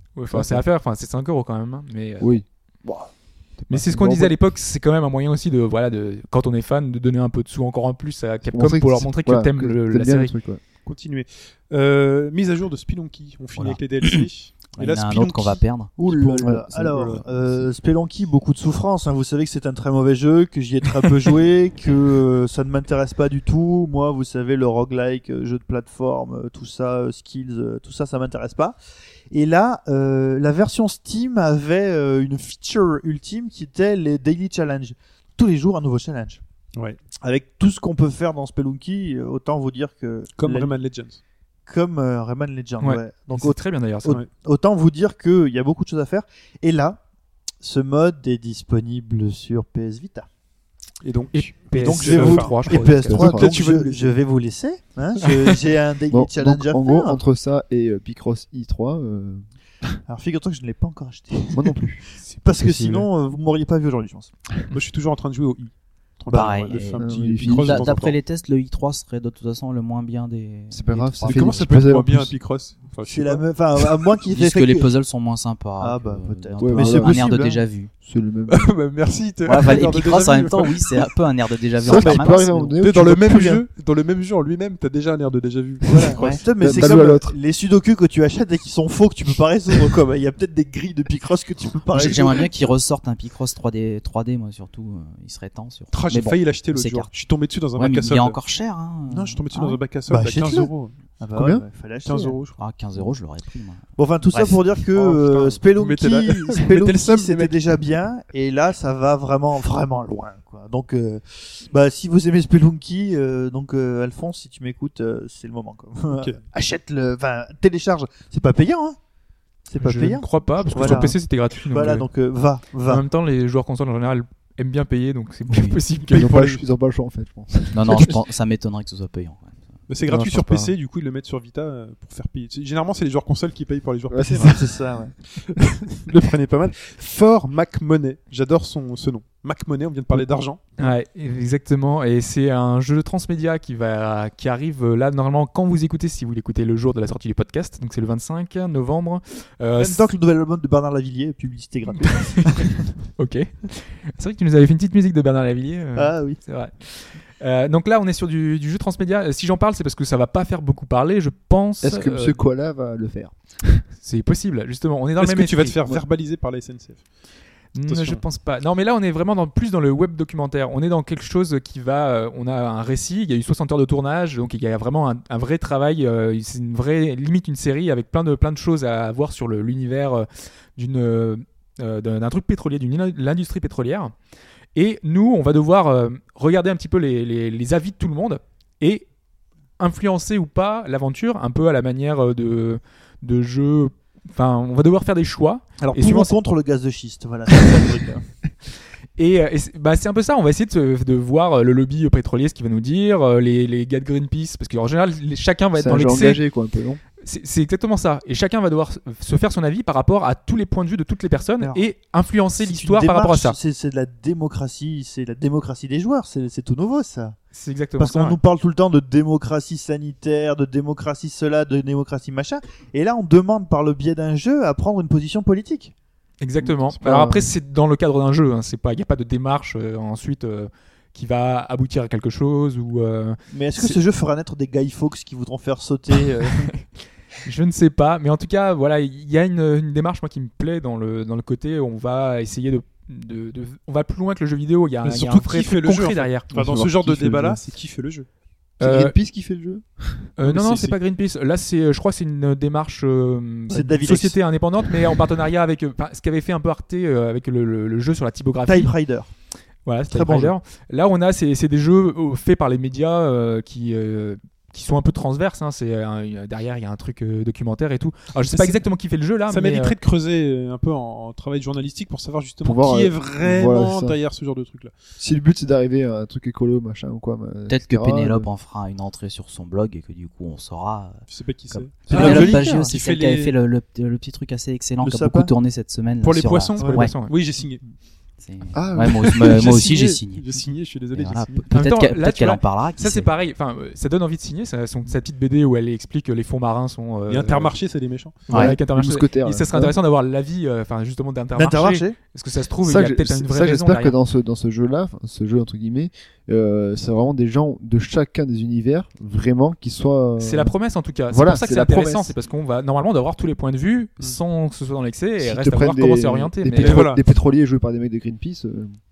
Ouais, enfin, c'est à faire. Enfin c'est 5 euros quand même. hein, Mais euh, Oui. Mais c'est ce qu'on disait à l'époque, c'est quand même un moyen aussi de, voilà, de, quand on est fan, de donner un peu de sous encore en plus à Capcom pour leur montrer que t'aimes le- la série. Continuez. Euh, mise à jour de Spelunky. On finit Voilà. avec les DLC. Il y en a un autre qu'on va perdre. Voilà. Alors, euh, Spelunky, beaucoup de souffrance. hein. Vous savez que c'est un très mauvais jeu, que j'y ai très peu joué, que euh, ça ne m'intéresse pas du tout. Moi, vous savez, le roguelike, euh, jeu de plateforme, euh, tout ça, euh, skills, euh, tout ça, ça m'intéresse pas. Et là, euh, la version Steam avait euh, une feature ultime qui était les daily challenges. Tous les jours, un nouveau challenge. Ouais. Avec tout ce qu'on peut faire dans Spelunky, euh, autant vous dire que Comme la- Rayman Legends. comme euh, Rayman Legend. Ouais. ouais. Donc Donc au- très bien d'ailleurs. ça. au- autant vous dire qu'il y a beaucoup de choses à faire. Et là, ce mode est disponible sur PS Vita. Et donc, Et et donc donc, je vais euh, vous enfin, 3 je Et crois. PS3, PS3, donc tu je, veux- je vais vous laisser. hein. Je- J'ai un daily Bon, challenge donc, à en faire. gros, entre ça et euh, Picross i3, euh, Alors figure-toi que je ne l'ai pas encore acheté. moi non plus. Parce que possible. sinon, euh, vous m'auriez pas vu aujourd'hui, je pense. moi je suis toujours en train de jouer au I. Pareil. De faire Euh, un oui, petit puis Picross de D'a- temps en D'après temps. les tests, le i3 serait de toute façon le moins bien des. C'est pas des grave, trois. Mais fait comment des ça petits peut être puzzles moins en bien un plus. Picross Enfin, je sais C'est la pas. même. Enfin, à moins qu'il Ils ait disent fait que les que- puzzles sont moins sympas. Ah que- bah, peut-être. d'un Ouais, peu mais c'est un air de possible, hein. déjà vu. C'est le même. Bah, merci. t'es- Ouais, enfin, t'es les dans le Picross en déjà même vu. temps, oui, c'est un peu un air de déjà vu C'est en vrai qu'il peut permanence. arriver à un moment mais bon. donné où T'es tu dans le vois même plus rien. jeu, dans le même jeu en lui-même, t'as déjà un air de déjà vu. Ouais. Putain, mais D'un c'est ballon comme à l'autre. les sudoku que tu achètes et qui sont faux que tu peux pas résoudre. quoi. Il y a peut-être des grilles de Picross que tu peux pas J'ai- résoudre. J'aimerais bien qu'ils ressortent un Picross 3D, 3D moi surtout. euh, Il serait temps sur. Tra, j'ai Mais bon. failli l'acheter l'autre c'est jour. clair. Je suis tombé dessus dans un Ouais, mais bac à il est solde. encore cher. Hein. Non, je suis tombé dessus Ah dans un ouais. bac à solde Bah, à 15 achète-le. euros. Ah bah Combien ouais, fallait acheter. 15 euros, je crois. Ah, 15 euros, je l'aurais pris. Moi. Bon, enfin, tout Bref. ça pour dire que Oh, putain. euh, Spelunky, Mettez la- Spelunky, mettez le seum, les c'était mecs. déjà bien, et là, ça va vraiment, vraiment loin. Quoi. Donc, euh, bah, si vous aimez Spelunky, euh, donc euh, Alphonse, si tu m'écoutes, euh, c'est le moment. Quoi. Ok. Achète le, enfin, télécharge. C'est pas payant, hein C'est pas je payant. ne crois pas, hein. parce que Voilà. sur PC c'était gratuit. donc, Voilà, euh, donc euh, va, En va. même temps, les joueurs consoles en général aiment bien payer, donc c'est plus Oui. possible que. Ils ont pour pas les- le- ils ont pas le choix en fait, je pense. Non, non, je pense- ça m'étonnerait que ce soit payant. ouais. Mais c'est Non, gratuit je sur pense pas. PC, du coup ils le mettent sur Vita euh, pour faire payer. C'est- Généralement c'est les joueurs consoles qui payent pour les joueurs Ouais, PC. c'est C'est ça, ouais. le prenez pas mal. Fort MacMoney, j'adore son ce nom. MacMoney, on vient de parler d'argent. Ouais, exactement. Et c'est un jeu transmédia qui va, qui arrive euh, là normalement quand vous écoutez, si vous l'écoutez le jour de la sortie du podcast, donc c'est le 25 novembre. Euh, En même temps que le nouvel album de Bernard Lavillier, publicité gratuite. ok. C'est vrai que tu nous avais fait une petite musique de Bernard Lavillier. euh, ah oui. C'est vrai. Euh, donc là, on est sur du, du jeu transmédia. Euh, Si j'en parle, c'est parce que ça va pas faire beaucoup parler, je pense. Est-ce que Euh, Monsieur Koala va le faire c'est possible, justement. On est dans le Est-ce même que tu vas te esprit. faire verbaliser par la SNCF Mm, Attention. Je pense pas. Non, mais là, on est vraiment dans, plus dans le web documentaire. On est dans quelque chose qui va. euh, on a un récit. Il y a eu 60 heures de tournage, donc il y a vraiment un, un vrai travail. euh, c'est une vraie limite une série avec plein de plein de choses à voir sur le- l'univers euh, d'une euh, euh, d'un d'un truc pétrolier, d'une in- l'industrie pétrolière. Et nous, on va devoir euh, regarder un petit peu les, les- les avis de tout le monde et influencer ou pas l'aventure, un peu à la manière euh, de de jeu. Enfin, on va devoir faire des choix. Alors, Et pour suivant- ou contre le gaz de schiste, voilà. c'est ça le truc, hein. Et, euh, et c'est bah, c'est un peu ça, on va essayer de, se- de voir euh, le lobby euh, pétrolier, ce qu'il va nous dire, euh, les, les gars de Greenpeace, parce qu'en général, les- chacun va être C'est dans un jeu l'excès. engagé quoi un peu non C'est c'est exactement ça. Et chacun va devoir se- se faire son avis par rapport à tous les points de vue de toutes les personnes Alors, et influencer C'est une l'histoire par rapport à démarche, ça. C'est c'est de la démocratie, c'est la démocratie des joueurs, c'est c'est tout nouveau ça. C'est exactement Parce ça. qu'on nous parle tout le temps de démocratie sanitaire, de démocratie cela, de démocratie machin, et là on demande par le biais d'un jeu à prendre une position politique. Exactement. C'est pas- Alors après, c'est dans le cadre d'un jeu, hein, c'est pas, il n'y a pas de démarche euh, ensuite. euh, qui va aboutir à quelque chose ou euh, Mais est-ce que C'est- ce jeu fera naître des Guy Fawkes qui voudront faire sauter euh, je ne sais pas. Mais en tout cas, voilà, il y a une, une démarche moi qui me plaît dans le dans le côté on va essayer de, de- de- on va plus loin que le jeu vidéo. Il y a, Mais il y a surtout, un vrai qui fait truc le jeu, concret en fait derrière. Enfin, dans Faut ce voir genre qui de fait le débat-là, jeu. c'est qui fait le jeu C'est Euh, Greenpeace qui fait le jeu Euh, Mais non, non, c'est- c'est pas Greenpeace. Là, c'est, je crois, que c'est une euh, démarche euh, C'est Davidex. société indépendante, mais en partenariat avec euh, enfin, ce qu'avait fait un peu Arte euh, avec le, le- le jeu sur la typographie. Type Rider Voilà, c'est Très bon Typewriter. Là, on a c'est, c'est des jeux euh, faits par les médias euh, qui euh, qui sont un peu transverses. hein. C'est euh, un- derrière, il y a un truc euh, documentaire et tout. Alors, je sais Ça, pas c'est- exactement qui fait le jeu là, Ça mais mériterait de creuser Ah, euh, un peu en, en travail journalistique pour savoir justement Pour voir, qui euh, est vraiment voilà, ça. derrière ce genre de truc-là. Si le but c'est d'arriver à un truc écolo, machin ou quoi. bah, Peut-être que etc., Pénélope euh, en fera une entrée sur son blog et que du coup on saura. euh, Je sais pas qui c'est. Comme- C'est Ah, Pénélope la Pénélope Jolicoeur Bagio, c'est qui celle fait qui avait les- fait le, le- le petit truc assez excellent Le qui a sapin. beaucoup tourné cette semaine. Pour là, les sur la- poissons, pour les ouais. poissons, ouais. Oui, j'ai signé. C'est- Ah, Ouais, oui. moi, Bah, moi- moi aussi j'ai signé. J'ai signé, je suis désolé, Et j'ai voilà, signé. pe- En même temps, Peut-être qu'elle là, peut-être tu qu'elle vois, en parlera. qui ça c'est sait. pareil. Enfin, euh, ça donne envie de signer. Ça, son, sa petite BD où elle explique que les fonds marins sont. euh, Et Intermarché, c'est les méchants. voilà, Ouais. avec Intermarché. Les mousquetaires, Et ça là. serait intéressant d'avoir l'avis, euh, enfin justement d'Intermarché. d'Intermarché Parce que ça se trouve, ça, il y a j'ai- peut-être ça, une vraie raison j'espère que derrière. dans ce, dans ce jeu-là, enfin, ce jeu entre guillemets, euh, c'est vraiment des gens de chacun des univers, vraiment, qui soient. euh, C'est la promesse en tout cas. Voilà, c'est pour ça que c'est c'est la intéressant, promesse. c'est parce qu'on va normalement d'avoir tous les points de vue sans que ce soit dans l'excès et s'ils te reste à prennent voir comment des- c'est orienté. Des, mais pétro- voilà. des pétroliers joués par des mecs de Greenpeace. euh,